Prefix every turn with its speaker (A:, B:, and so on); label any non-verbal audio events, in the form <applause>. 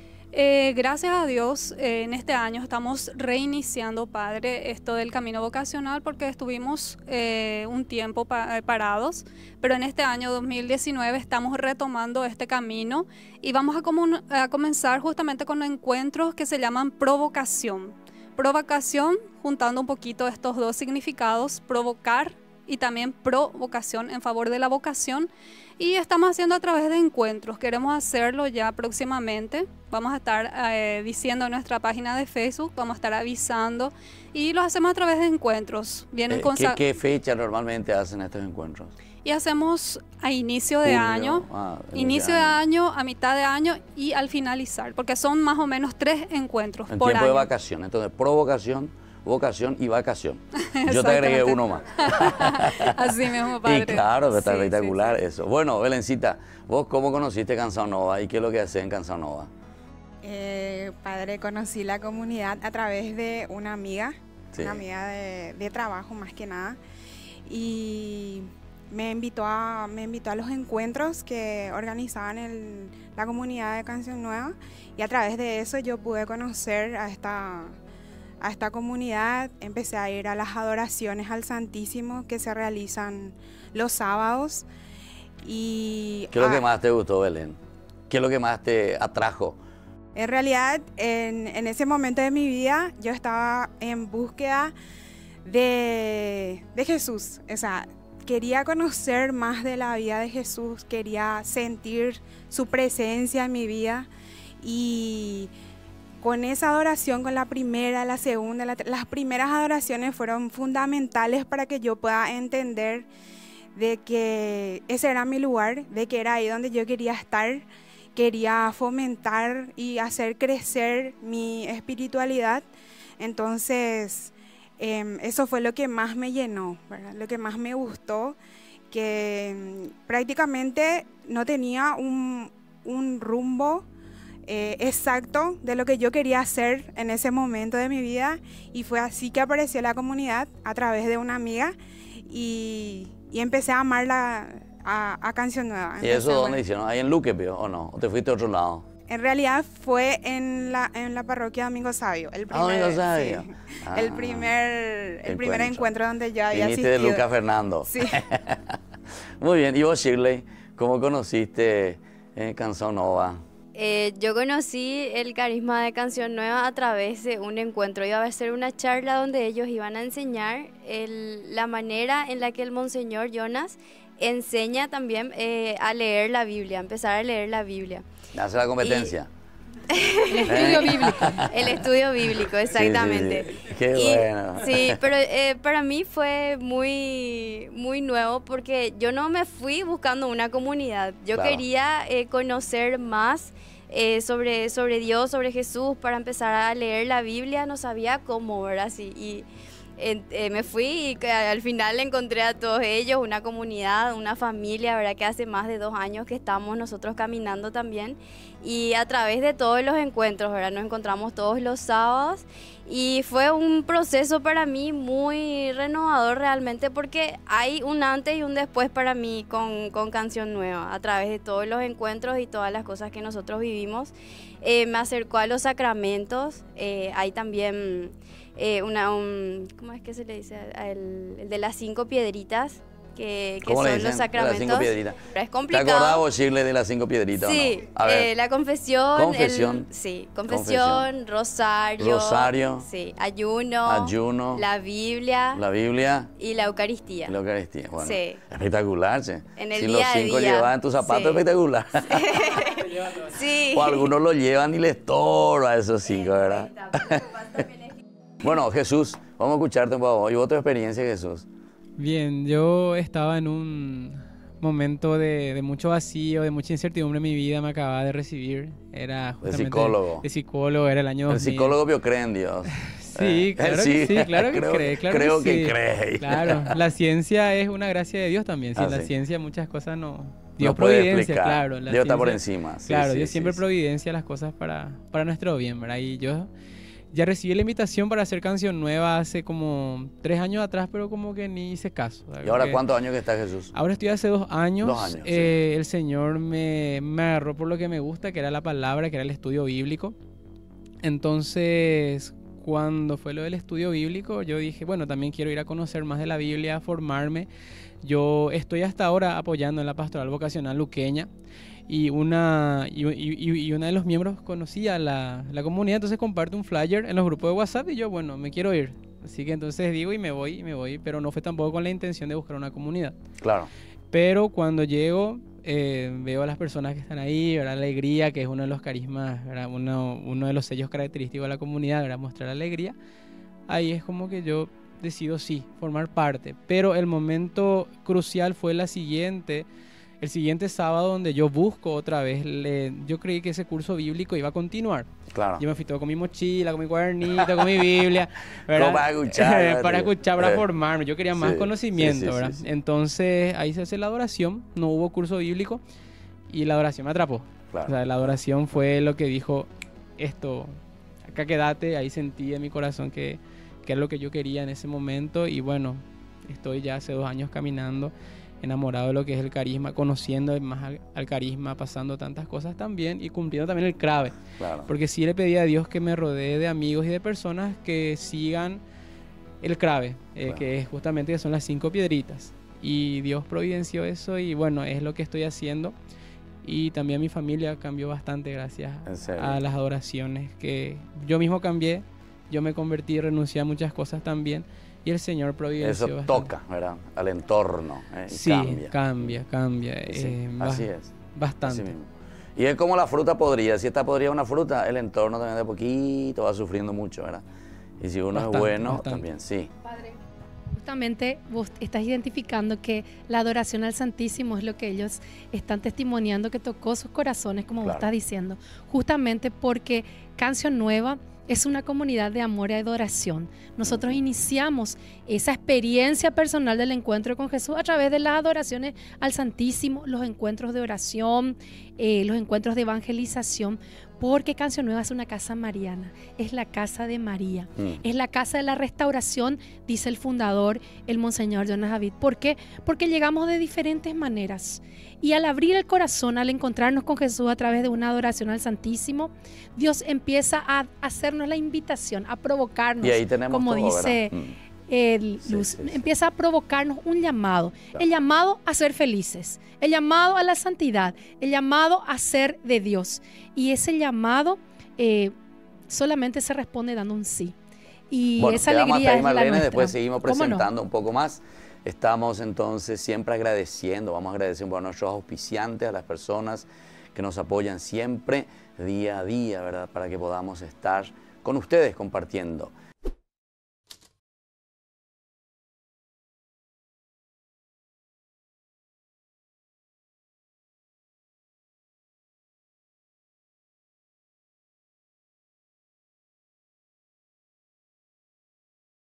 A: Eh, gracias a Dios, eh, en este año estamos reiniciando, Padre, esto del camino vocacional porque estuvimos eh, un tiempo parados, pero en este año 2019 estamos retomando este camino y vamos a, a comenzar justamente con encuentros que se llaman provocación. Provocación, juntando un poquito estos dos significados, provocar y también provocación en favor de la vocación. Y estamos haciendo a través de encuentros. Queremos hacerlo ya próximamente. Vamos a estar eh, diciendo en nuestra página de Facebook, vamos a estar avisando y lo hacemos a través de encuentros.
B: Vienen eh, ¿qué, fecha normalmente hacen estos encuentros?
A: Y hacemos a inicio de año, ah, inicio de año. a mitad de año y al finalizar, porque son más o menos tres encuentros
B: en tiempo de vacaciones. Entonces, provocación, vocación y vacación. <laughs> Yo te agregué uno más. <laughs>
A: Así mismo, padre.
B: Y claro, está
A: Sí,
B: espectacular
A: sí.
B: eso. Bueno, Belencita, ¿vos cómo conociste Canción Nova y qué es lo que haces en Canción Nova?
C: Eh, padre, conocí la comunidad a través de una amiga,
B: Sí.
C: una amiga de, de trabajo más que nada, y me invitó a, me invitó a los encuentros que organizaban el- la comunidad de Canción Nueva, y a través de eso yo pude conocer a esta, a esta comunidad, empecé a ir a las adoraciones al Santísimo que se realizan los sábados, y...
B: ¿Qué es lo que más te gustó, Belén? ¿Qué es lo que más te atrajo?
C: En realidad, en, en ese momento de mi vida, yo estaba en búsqueda de, de Jesús. O sea, quería conocer más de la vida de Jesús, quería sentir su presencia en mi vida. Y con esa adoración, con la primera, la segunda, las primeras adoraciones fueron fundamentales para que yo pueda entender de que ese era mi lugar, de que era ahí donde yo quería estar quería fomentar y hacer crecer mi espiritualidad. Entonces, em, eso fue lo que más me llenó, lo que más me gustó, que em, prácticamente no tenía un rumbo eh, exacto de lo que yo quería hacer en ese momento de mi vida y fue así que apareció la comunidad a través de una amiga y, y empecé a amar la, a, a Canción Nueva.
B: ¿Y eso dónde hicieron? ¿Ahí en Luque, o no? ¿O te fuiste a otro lado?
C: en realidad fue en la, en la parroquia Domingo Sabio. El
B: Ah, Domingo
C: sí.
B: Sabio. <laughs>
C: el
B: Ah,
C: primer, el primer
B: encuentro.
C: donde yo había
B: Viniste de
C: asistido.
B: Luca Fernando.
C: Sí. <laughs>
B: Muy bien. ¿Y vos, Shirley, cómo conociste eh, Canción Nova?
D: Eh, yo conocí el carisma de Canción Nueva a través de un encuentro. Iba a ser una charla donde ellos iban a enseñar el- la manera en la que el Monseñor Jonas enseña también eh, a leer la Biblia, a empezar a leer la Biblia.
B: ¿Hace la competencia? <laughs>
A: Estudio bíblico.
D: El estudio bíblico, exactamente.
B: sí, sí. Qué
D: Y-
B: bueno.
D: Sí, pero eh, para mí fue muy, muy nuevo porque yo no me fui buscando una comunidad. Yo
B: Claro.
D: quería eh, conocer más eh, sobre, sobre Dios, sobre Jesús, para empezar a leer la Biblia. No sabía cómo, ¿verdad? Sí, y eh, me fui y al final encontré a todos ellos, una comunidad, una familia, ¿verdad? Que hace más de dos años que estamos nosotros caminando también. Y a través de todos los encuentros, ¿verdad? Nos encontramos todos los sábados. Y fue un proceso para mí muy renovador realmente porque hay un antes y un después para mí con, con Canción Nueva. A través de todos los encuentros y todas las cosas que nosotros vivimos. Eh, me acercó a los sacramentos. eh, hay también eh, una, un- ¿cómo es que se le dice? El, el de las cinco piedritas, que, que
B: ¿Cómo le
D: son los
B: De las
D: sacramentos.
B: cinco piedritas.
D: Es
B: ¿Te
D: complicado.
B: acordás vos, Shirley, de las cinco piedritas
D: Sí,
B: o no? A ver.
D: eh, la confesión. el-
B: Confesión.
D: sí, confesión, rosario.
B: Rosario.
D: Sí, ayuno.
B: Ayuno.
D: La Biblia
B: La Biblia
D: y la Eucaristía.
B: la Eucaristía. Bueno,
D: Sí.
B: espectacular, che.
D: En el
B: si
D: día
B: los cinco
D: día.
B: llevan tus zapatos,
D: Sí.
B: espectacular. <laughs> <laughs>
D: Sí.
B: o algunos lo llevan y les estorba a esos cinco, ¿verdad? Bueno, Jesús, vamos a escucharte un poco. ¿Y vos tu experiencia, Jesús?
E: Bien, yo estaba en un momento de, de mucho vacío, de mucha incertidumbre en mi vida, me acababa de recibir. Era justamente
B: psicólogo.
E: De psicólogo, era el año
B: El
E: 2000.
B: psicólogo vio cree en Dios. <laughs>
E: Sí,
B: Eh,
E: claro <laughs>
B: sí,
E: que sí, claro que
B: creo-
E: cree, claro
B: creo
E: que,
B: que
E: sí.
B: cree.
E: Claro, <laughs> la ciencia es una gracia de Dios también. Sin
B: Ah,
E: la
B: sí.
E: ciencia muchas cosas no... Dios
B: No
E: providencia, claro. la
B: Dios está por
E: ciencia-
B: encima.
E: Claro, Dios siempre providencia las cosas para, para nuestro bien, ¿verdad? Y yo ya recibí la invitación para hacer canción nueva hace como tres años atrás, pero como que ni hice caso.
B: ¿Y ahora cuántos años que está Jesús?
E: Ahora estoy hace dos años.
B: Dos años, sí.
E: Eh, El Señor me, me agarró por lo que me gusta, que era la palabra, que era el estudio bíblico. Entonces, cuando fue lo del estudio bíblico, yo dije, bueno, también quiero ir a conocer más de la Biblia, a formarme. Yo estoy hasta ahora apoyando en la pastoral vocacional luqueña. Y una, y, y- y una de los miembros conocía la, la comunidad, entonces comparte un flyer en los grupos de WhatsApp y yo, bueno, me quiero ir. Así que entonces digo y me voy y me voy, pero no fue tampoco con la intención de buscar una comunidad.
B: Claro.
E: Pero cuando llego, eh, veo a las personas que están ahí, ¿verdad? la alegría, que es uno de los carismas. Uno, uno de los sellos característicos de la comunidad, ¿verdad? mostrar alegría. Ahí es como que yo decido sí, formar parte. Pero el momento crucial fue la siguiente. El siguiente sábado donde yo busco otra vez, le- yo creí que ese curso bíblico iba a continuar.
B: Claro.
E: Yo me fui todo con mi mochila, con mi cuadernito, con mi Biblia. <laughs> ¿verdad?
B: Como <laughs> para escuchar,
E: para escuchar, para
B: Eh.
E: formarme. Yo quería más conocimiento,
B: sí, sí,
E: ¿verdad? Entonces ahí se hace la adoración, no hubo curso bíblico y la adoración me atrapó.
B: Claro.
E: O sea, la adoración fue lo que dijo, esto, acá quédate, ahí sentí en mi corazón que, que era lo que yo quería en ese momento y bueno, estoy ya hace dos años caminando enamorado de lo que es el carisma, conociendo más al, al carisma, pasando tantas cosas también y cumpliendo también el clave.
B: Claro.
E: Porque sí le pedí a Dios que me rodee de amigos y de personas que sigan el clave, eh,
B: Claro.
E: que es justamente que son las cinco piedritas. Y Dios providenció eso y bueno, es lo que estoy haciendo. Y también mi familia cambió bastante gracias a las adoraciones que yo mismo cambié, yo me convertí, renuncié a muchas cosas también y el Señor providenció
B: Eso
E: bastante.
B: toca, ¿verdad? Al entorno. ¿eh? Y
E: Sí,
B: cambia.
E: cambia, cambia.
B: Sí,
E: eh,
B: así es. Así
E: Bastante.
B: mismo. Y es como la fruta podrida. Si está podrida una fruta, el entorno también de poquito va sufriendo mucho, ¿verdad? Y si uno
E: Bastante,
B: es bueno,
E: bastante.
B: también sí.
F: Padre, justamente vos estás identificando que la adoración al Santísimo es lo que ellos están testimoniando que tocó sus corazones, como
B: Claro.
F: vos estás diciendo, justamente porque Canción Nueva es una comunidad de amor y adoración. Nosotros iniciamos esa experiencia personal del encuentro con Jesús a través de las adoraciones al Santísimo, los encuentros de oración, eh, los encuentros de evangelización, porque Canción Nueva es una casa mariana, es la casa de María.
B: Mm.
F: Es la casa de la restauración, dice el fundador, el Monseñor Jonas David. ¿Por qué? Porque llegamos de diferentes maneras. Y al abrir el corazón, al encontrarnos con Jesús a través de una adoración al Santísimo, Dios empieza a hacernos la invitación, a provocarnos.
B: Y ahí tenemos
F: como
B: todo,
F: dice
B: ¿verdad? Mm.
F: El
B: Sí,
F: Luz,
B: sí, sí.
F: empieza a provocarnos un llamado. El llamado a ser felices, el llamado a la santidad, el llamado a ser de Dios. Y ese llamado eh, solamente se responde dando un sí. Y
B: Bueno,
F: esa alegría
B: ahí,
F: es la
B: Marlene,
F: nuestra.
B: después seguimos presentando un poco más. Estamos entonces siempre agradeciendo, vamos a agradecer por nuestros auspiciantes, a las personas que nos apoyan siempre, día a día, ¿verdad? Para que podamos estar con ustedes compartiendo.